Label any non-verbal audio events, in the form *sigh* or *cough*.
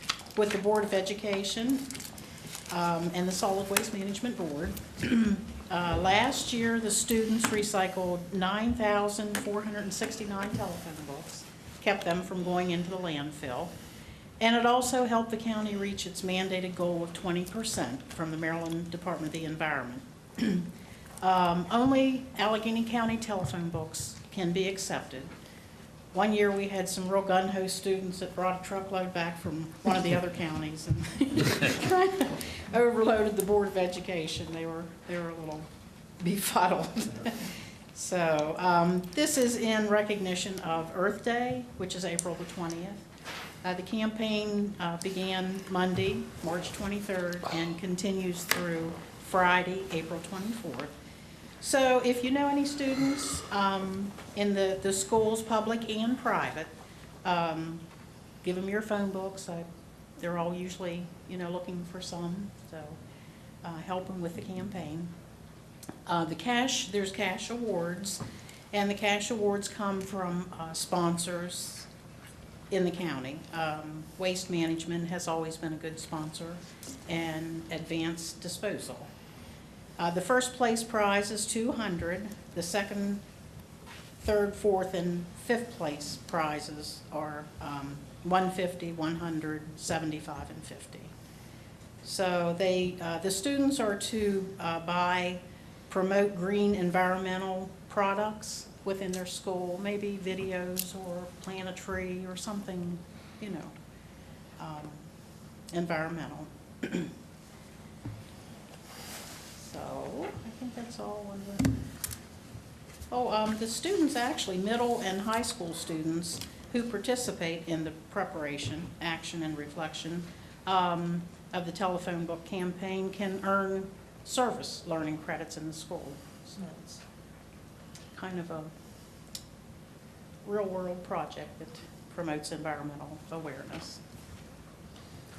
with the Board of Education um, and the Solid Waste Management Board. *clears throat* Uh, Last year, the students recycled 9,469 telephone books, kept them from going into the landfill. And it also helped the county reach its mandated goal of 20% from the Maryland Department of the Environment. *clears throat* Um, Only Allegheny County telephone books can be accepted. One year, we had some real gun-ho students that brought a truckload back from one of the other counties and *laughs* kinda overloaded the Board of Education. They were, they were a little befuddled. *laughs* So um, this is in recognition of Earth Day, which is April the 20th. Uh, The campaign uh, began Monday, March 23rd, and continues through Friday, April 24th. So if you know any students um, in the, the schools, public and private, um, give them your phone books. I- They're all usually, you know, looking for some, so uh, help them with the campaign. Uh, The cash, there's cash awards, and the cash awards come from uh, sponsors in the county. Um, Waste Management has always been a good sponsor, and Advanced Disposal. Uh, The first place prize is 200. The second, third, fourth, and fifth place prizes are um, 150, 100, 75, and 50. So they, uh, the students are to uh, buy, promote green environmental products within their school, maybe videos or plant a tree or something, you know, um, environmental. *clears throat* So, I think that's all on the, oh, um, the students, actually, middle and high school students who participate in the preparation, action, and reflection um, of the telephone book campaign can earn service learning credits in the school. So it's kind of a real-world project that promotes environmental awareness.